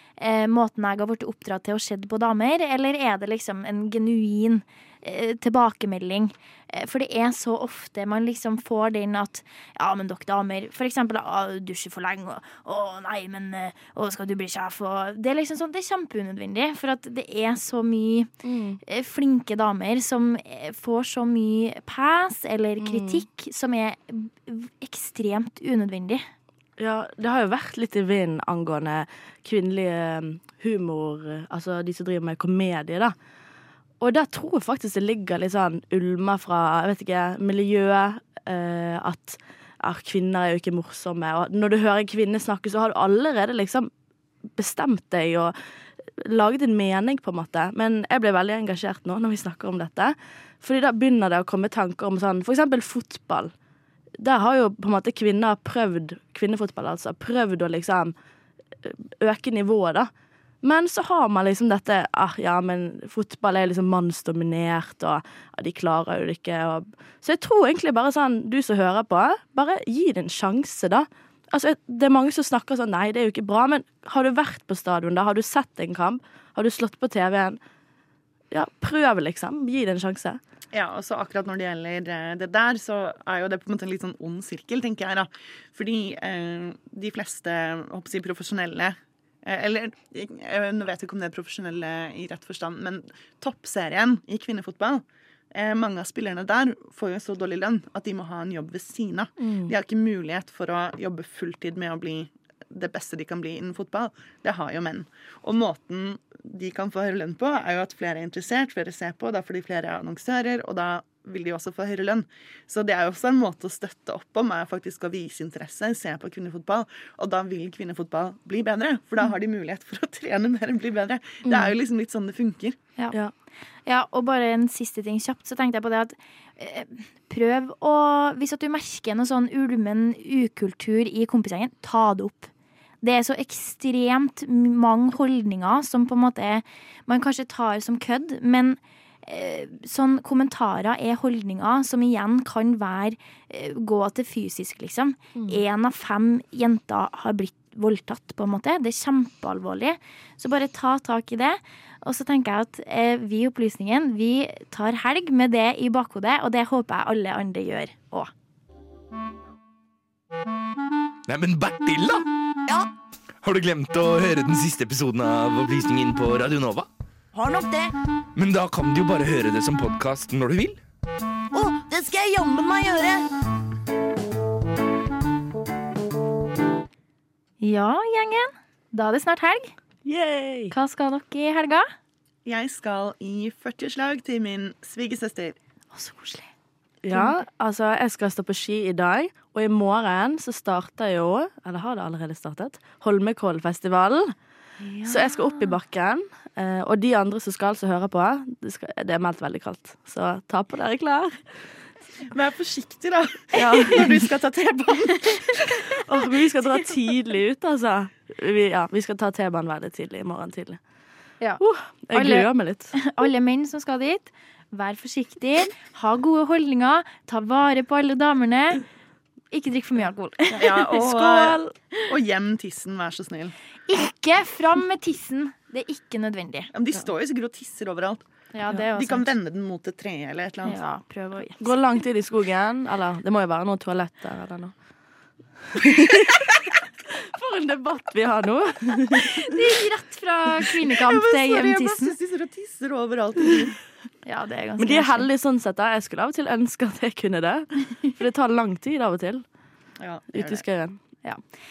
eh, måten jeg har blitt oppdratt til å sett på damer, eller er det liksom en genuin eh, tilbakemelding? Eh, for det er så ofte man liksom får den at ja, men dere damer, for eksempel, ah, du dusjer for lenge, og å nei, men eh, å, skal du bli sjef, og Det er liksom sånn, det er kjempeunødvendig, for at det er så mye eh, flinke damer som eh, får så mye pass eller kritikk som er ekstremt unødvendig. Ja, det har jo vært litt i vinden angående kvinnelig eh, humor, eh, altså de som driver med komedie, da. Og der tror jeg faktisk det ligger litt sånn ulmer fra, jeg vet ikke, miljøet, eh, at ja, kvinner er jo ikke morsomme. Og når du hører en kvinne snakke, så har du allerede liksom bestemt deg og laget en mening, på en måte. Men jeg ble veldig engasjert nå når vi snakker om dette. Fordi da begynner det å komme tanker om sånn, for eksempel fotball. Der har jo på en måte kvinner prøvd, kvinnefotball altså, prøvd å liksom øke nivået, da. Men så har man liksom dette ah, Ja, men fotball er liksom mannsdominert, og ah, de klarer jo det ikke. Og... Så jeg tror egentlig bare sånn, du som hører på, bare gi det en sjanse, da. Altså, Det er mange som snakker sånn Nei, det er jo ikke bra. Men har du vært på stadion, da? Har du sett en kamp? Har du slått på TV-en? Ja, prøv, liksom. Gi det en sjanse. Ja, og så akkurat når det gjelder eh, det der, så er jo det på en måte en litt sånn ond sirkel, tenker jeg, da. Fordi eh, de fleste, jeg håper si, profesjonelle eh, Eller jeg, jeg, nå vet jeg ikke om det er profesjonelle i rett forstand, men toppserien i kvinnefotball eh, mange av spillerne der får jo så dårlig lønn at de må ha en jobb ved siden av. Mm. De har ikke mulighet for å jobbe fulltid med å bli det beste de kan bli innen fotball. Det har jo menn. Og måten de kan få høyere lønn på, er jo at flere er interessert, flere ser på, da får de flere annonsører, og da vil de også få høyere lønn. Så det er jo også en måte å støtte opp om, er faktisk å vise interesse, se på kvinnefotball. Og da vil kvinnefotball bli bedre, for da har de mulighet for å trene mer og bli bedre. Det er jo liksom litt sånn det funker. Ja. ja, og bare en siste ting kjapt, så tenkte jeg på det at eh, prøv å Hvis at du merker noe sånn ulmen ukultur i kompisgjengen, ta det opp. Det er så ekstremt mange holdninger som på en måte man kanskje tar som kødd, men eh, sånn kommentarer er holdninger som igjen kan være eh, gå til fysisk, liksom. Én av fem jenter har blitt voldtatt, på en måte. Det er kjempealvorlig. Så bare ta tak i det. Og så tenker jeg at eh, vi i Opplysningen vi tar helg med det i bakhodet, og det håper jeg alle andre gjør òg. Nei, men Bertil, da! Ja? Har du glemt å høre den siste episoden av Opplysningen på Radio Nova? Har nok det. Men da kan du jo bare høre det som podkast når du vil. Å, det skal jeg jammen meg gjøre. Ja, gjengen. Da er det snart helg. Yay. Hva skal dere i helga? Jeg skal i 40-årslag til min svigersøster. Å, så koselig. Ja, altså jeg skal stå på ski i dag, og i morgen så starter jo, eller har det allerede startet, Holmenkollfestivalen. Så jeg skal opp i bakken, eh, og de andre som skal som høre på, det, skal, det er meldt veldig kaldt. Så ta på dere klær. Vær forsiktig, da, Ja. når du skal ta T-banen. Vi skal dra tidlig ut, altså. Vi, ja, vi skal ta T-banen veldig tidlig i morgen tidlig. Ja. Uh, jeg Alle- gruer meg litt. Alle menn som skal dit, vær forsiktig, ha gode holdninger, ta vare på alle damene. Ikke drikk for mye alkohol. Ja, og, Skål! og gjem tissen, vær så snill. Ikke fram med tissen. Det er ikke nødvendig. Ja, men de står jo sikkert og tisser overalt. Ja, er de kan sant. vende den mot et tre eller et eller annet. Ja, prøv å gjette. Gå langt inn i skogen. Eller det må jo være noen toaletter eller noe. For en debatt vi har nå. Det gikk rett fra kvinnekamp til hjem Jeg bare tissen. synes de står og tisser overalt. Ja, det er ganske Men de er heldige sånn sett. da. Jeg skulle av og til ønske at jeg kunne det. For det tar lang tid av og til. Ja, Ute i skauen. Ja.